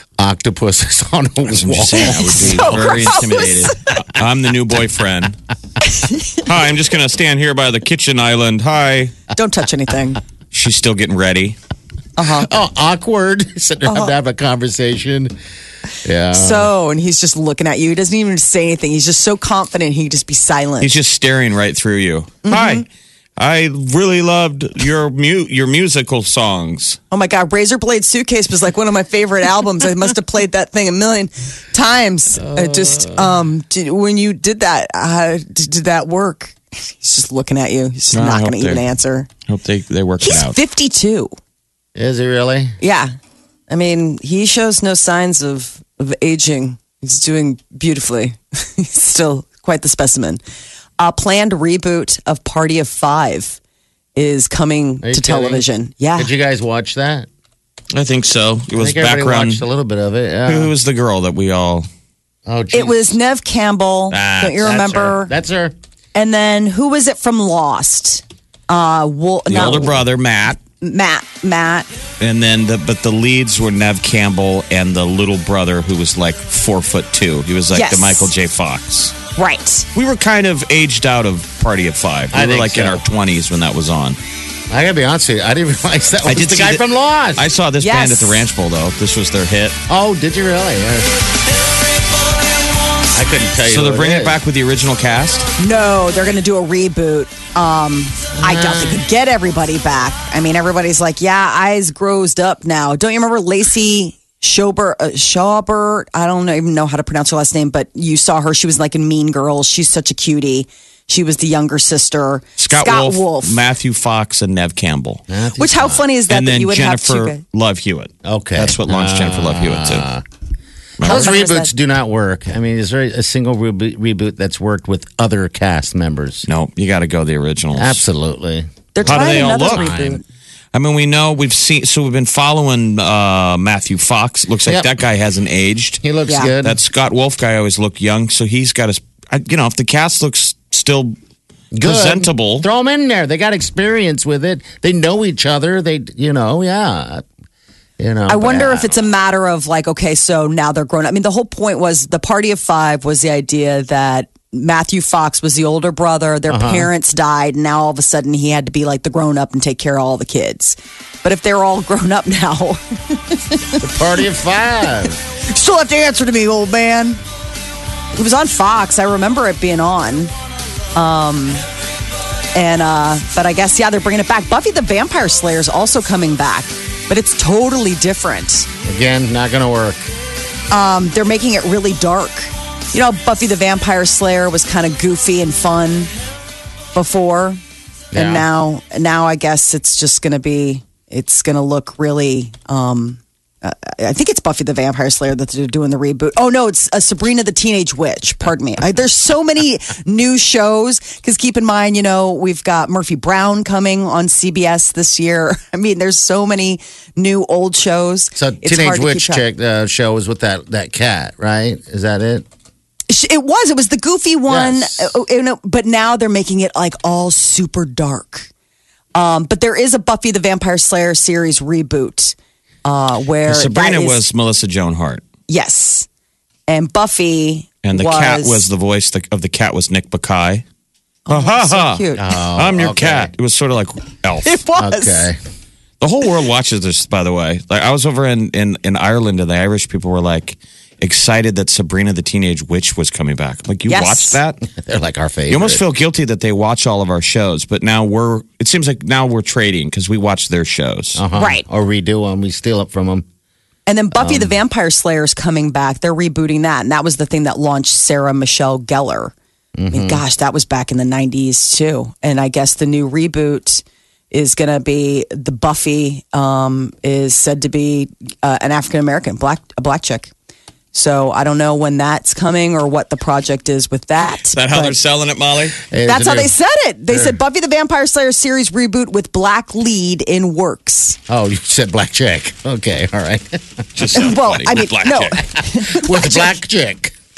octopuses on a wall. That's what I'm just saying. I would be very intimidated. I'm the new boyfriend. Hi, I'm just gonna stand here by the kitchen island. Hi. Don't touch anything. Um. She's still getting ready. Oh, awkward. Sitting around to have a conversation. Yeah. Uh-huh. So, and he's just looking at you. He doesn't even say anything. He's just so confident he could just be silent. He's just staring right through you. Mm-hmm. Hi. I really loved your mu- your musical songs. Oh my God, Razor Blade Suitcase was like one of my favorite albums. I must have played that thing a million times. I just Uh. um, did, when you did that, uh, did, did that work? He's just looking at you. He's No, I not hope going to even they- answer. Hope they they work it He's out. 52. is he really? Yeah. I mean, he shows no signs of of aging. He's doing beautifully. He's still quite the specimen. A planned reboot of Party of Five is coming Are you to kidding? television. Yeah. Did you guys watch that? I think so. It I was think everybody background. watched a little bit of it. Yeah. Who was the girl that we all? oh, geez. it was Nev Campbell. Ah, That's- Don't you That's remember? her. That's her. and then who was it from Lost? Uh, Wol- The not older Wol- brother Matt, Matt. Matt. and then the but the leads were Nev Campbell and the little brother who was like four foot two. He was like Yes. the Michael J. Fox. Right. We were kind of aged out of Party at Five. We I were think like in so. our twenties when that was on. I gotta be honest with you. I didn't realize that was I did the see guy that- from Lost. I saw this Yes. band at the Ranch Bowl though. This was their hit. oh, did you really? Yeah. I couldn't tell you. So who they're bringing is. it back with the original cast. No, they're going to do a reboot. Um, I doubt they could get everybody back. I mean, everybody's like, yeah, eyes grossed up now. Don't you remember Lacey Schobert? Uh, Schaubert? I don't even know how to pronounce her last name, but you saw her. She was like in Mean Girls. She's such a cutie. She was the younger sister. Scott, Wolf. Matthew Fox, and Nev Campbell. Which, how funny is that and that then you would have two Jennifer guys? Love Hewitt. Okay. Ah. That's what launched Jennifer Love Hewitt too. Those How is reboots that? do not work. I mean, is there a single reboot, reboot that's worked with other cast members? No, you got to go the originals. Absolutely. They're How do trying they all another look? reboot. I mean, we know we've seen, so we've been following uh, Matthew Fox. Looks like Yep. that guy hasn't aged. He looks Yeah. good. That Scott Wolf guy always looked young, so he's got his. I- You know, if the cast looks still good. presentable, Throw them in there. They got experience with it. They know each other. They, you know, yeah. You know. I wonder if it's a matter of like, okay, so now they're grown up. I mean, the whole point was the party of five was the idea that Matthew Fox was the older brother. Their Uh-huh. parents died, and now all of a sudden he had to be like the grown up and take care of all the kids. But if they're all grown up now, party of five. still have to answer to me, old man. It was on Fox. I remember it being on. Um, and uh, but I guess yeah, they're bringing it back. Buffy the Vampire Slayer is also coming back, but it's totally different. Again, not going to work. they're making it really dark. You know, Buffy the Vampire Slayer was kind of goofy and fun before, Yeah. and now now I guess it's just going to be it's going to look really. Um, uh, I think it's Buffy the Vampire Slayer that they're doing the reboot. Oh no, it's uh, Sabrina the Teenage Witch. Pardon me. I, there's so many new shows because keep in mind, you know, we've got Murphy Brown coming on CBS this year. I mean, there's so many new old shows. So, It's hard Teenage to keep Witch track. chick, uh, show was with that, that cat, right? Is that it? Sh- It was. It was the goofy one. Yes. Uh, you know, But now they're making it like all super dark. Um, but there is a Buffy the Vampire Slayer series reboot uh, where Sabrina that is- was Melissa Joan Hart, yes, and Buffy and the cat was the voice the, of the cat was Nick Bakay. Oh, ha, ha. cute. I'm your okay. cat. It was sort of like Elf. it was Okay. The whole world watches this, by the way. Like I was over in, in, in Ireland, and the Irish people were like excited that Sabrina the Teenage Witch was coming back. Like you Yes. watched that, They're like our favorite. you almost feel guilty that they watch all of our shows. But now we're it seems like now we're trading because we watch their shows. Uh-huh. Right. Or redo them. We steal it from them. And then Buffy Um, the Vampire Slayer is coming back. They're rebooting that, and that was the thing that launched Sarah Michelle Gellar. I Mm-hmm. mean, gosh, that was back in the '90s too. And I guess the new reboot is going to be the Buffy um, is said to be uh, an African American black a black chick. So I don't know when that's coming or what the project is with that. Is that how but- they're selling it, Molly? that's how they said it. They said Buffy the Vampire Slayer series reboot with black lead in works. Oh, you said black chick. Okay, all right. Just sounds Well, funny. I mean, Black no. chick. With black chick.